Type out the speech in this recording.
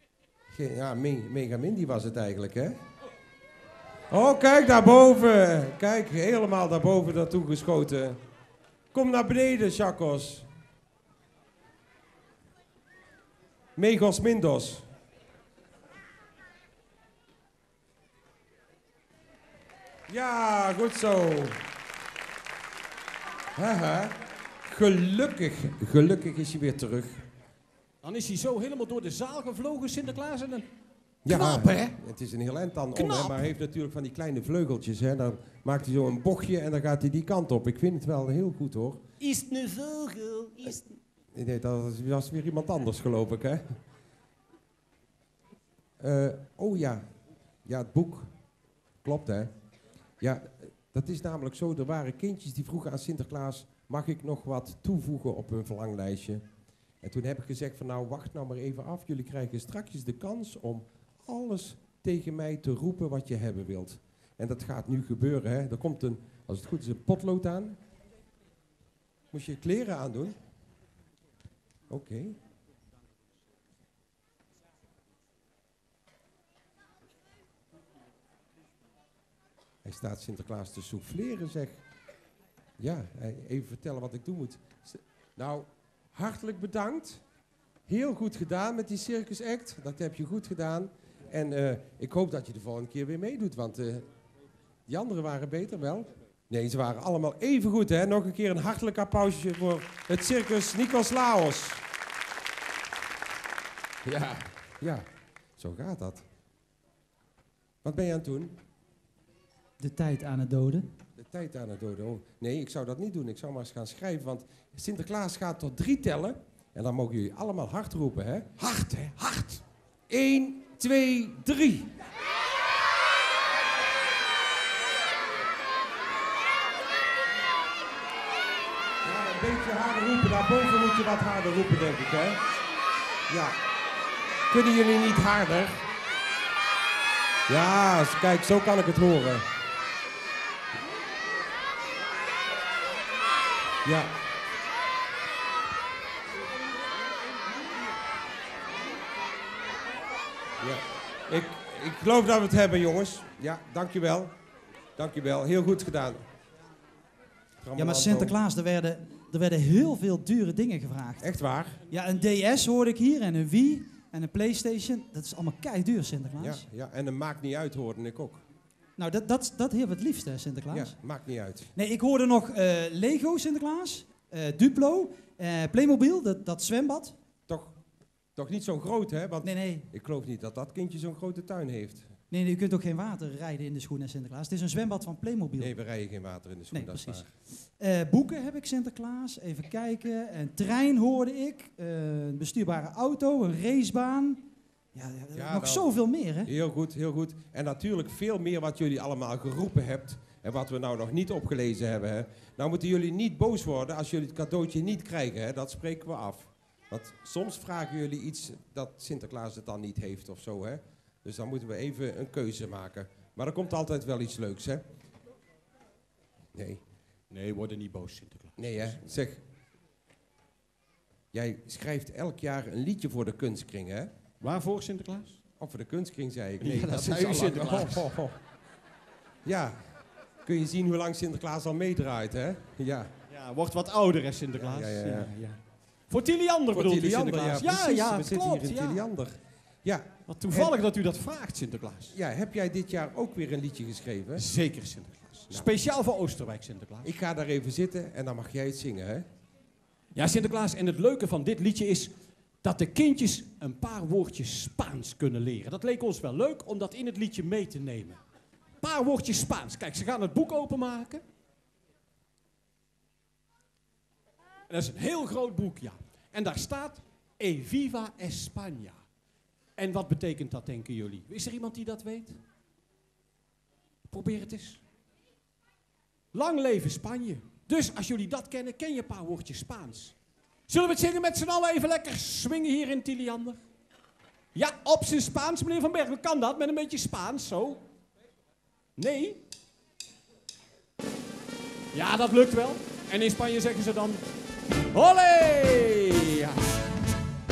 Geen, ja, Me Megamindy was het eigenlijk, hè? Oh, kijk daarboven. Kijk, helemaal daarboven naartoe geschoten. Kom naar beneden, Chacos. Megos Mindos. Ja, goed zo. Gelukkig, gelukkig is hij weer terug. Dan is hij zo helemaal door de zaal gevlogen, Sinterklaas. En Ja, knap, hè? Het is een heel eind dan om, hè, maar hij heeft natuurlijk van die kleine vleugeltjes. Hè. Dan maakt hij zo een bochtje en dan gaat hij die kant op. Ik vind het wel heel goed hoor. Is het een vogel? Is het... Nee, dat was weer iemand anders geloof ik hè. Eh, oh ja, ja het boek. Klopt hè. Ja, dat is namelijk zo. Er waren kindjes die vroegen aan Sinterklaas... mag ik nog wat toevoegen op hun verlanglijstje? En toen heb ik gezegd van nou, wacht nou maar even af. Jullie krijgen straks de kans om alles tegen mij te roepen wat je hebben wilt. En dat gaat nu gebeuren. Hè. Er komt een Als het goed is, een potlood aan. Moest je kleren aandoen? Oké. Hij staat Sinterklaas te souffleren, zeg. Ja, even vertellen wat ik doen moet. Nou, hartelijk bedankt. Heel goed gedaan met die circus act. Dat heb je goed gedaan. En eh, ik hoop dat je de volgende keer weer meedoet, want eh, die anderen waren beter wel. Nee, ze waren allemaal even goed, hè. Nog een keer een hartelijk applausje voor het circus Nikos Laos. Ja, ja, zo gaat dat. Wat ben je aan het doen? De tijd aan het doden. De tijd aan het doden. Oh, nee, ik zou dat niet doen. Ik zou maar eens gaan schrijven. Want Sinterklaas gaat tot drie tellen. En dan mogen jullie allemaal hard roepen, hè? Hard, hè? Hard. 1, 2, 3. Ja, een beetje harder roepen. Daarboven moet je wat harder roepen, denk ik, hè? Ja. Kunnen jullie niet harder? Ja, kijk, zo kan ik het horen. Ja. Ik, ik geloof dat we het hebben, jongens. Ja, dankjewel. Dankjewel. Heel goed gedaan. Ja, maar Sinterklaas, er werden, er werden heel veel dure dingen gevraagd. Echt waar? Ja, een DS hoorde ik hier en een Wii en een Playstation. Dat is allemaal kei duur, Ja, Sinterklaas. ja, en een maakt niet uit hoorde ik ook. Nou, dat, dat, dat hebben we het liefst, hè, Sinterklaas. Ja, maakt niet uit. Nee, ik hoorde nog eh, Lego Sinterklaas, eh, Duplo, eh, Playmobil, dat, dat zwembad. Toch, niet zo'n groot, hè? Want Nee, nee, ik geloof niet dat dat kindje zo'n grote tuin heeft. nee, nee, u kunt ook geen water rijden in de schoenen, Sinterklaas. Het is een zwembad van Playmobil. Nee, we rijden geen water in de schoen, Nee, precies. Eh, boeken heb ik Sinterklaas, even kijken. Een trein hoorde ik, eh, een bestuurbare auto, een racebaan. Ja, ja, nog zoveel meer, hè? Heel goed, heel goed. En natuurlijk veel meer wat jullie allemaal geroepen hebt. En wat we nou nog niet opgelezen hebben. Hè. Nou moeten jullie niet boos worden als jullie het cadeautje niet krijgen. Hè. Dat spreken we af. Want soms vragen jullie iets dat Sinterklaas het dan niet heeft of zo. Hè. Dus dan moeten we even een keuze maken. Maar er komt altijd wel iets leuks, hè? Nee. Nee, word niet boos, Sinterklaas. Nee, hè? Zeg. Jij schrijft elk jaar een liedje voor de kunstkring, hè? Waarvoor, Sinterklaas? Of voor de kunstkring, zei ik. Ja, dat is zei u, Sinterklaas. Oh, oh, oh. Ja. Kun je zien hoe lang Sinterklaas al meedraait, hè? Ja. Ja, wordt wat ouder, hè, Sinterklaas? Ja, ja, ja. Voor Tiliander bedoelt u, Sinterklaas? ja, Ja, precies. ja, We zitten klopt, hier in ja. Tiliander. Ja. Wat toevallig dat u dat vraagt, Sinterklaas. ja, heb jij dit jaar ook weer een liedje geschreven? Zeker, Sinterklaas. Speciaal voor Oosterwijk, Sinterklaas. Ik ga daar even zitten en dan mag jij het zingen, hè? Ja, Sinterklaas, en het leuke van dit liedje is dat de kindjes een paar woordjes Spaans kunnen leren. Dat leek ons wel leuk om dat in het liedje mee te nemen. Een paar woordjes Spaans. Kijk, ze gaan het boek openmaken. En dat is een heel groot boek, ja. En daar staat E viva España. En wat betekent dat, denken jullie? Is er iemand die dat weet? Probeer het eens. Lang leven Spanje. Dus als jullie dat kennen, ken je een paar woordjes Spaans. Zullen we het zingen met z'n allen even lekker swingen hier in Tiliander? Ja, op zijn Spaans, meneer Van Bergen. Kan dat met een beetje Spaans, zo? Nee? Ja, dat lukt wel. En in Spanje zeggen ze dan... Olé!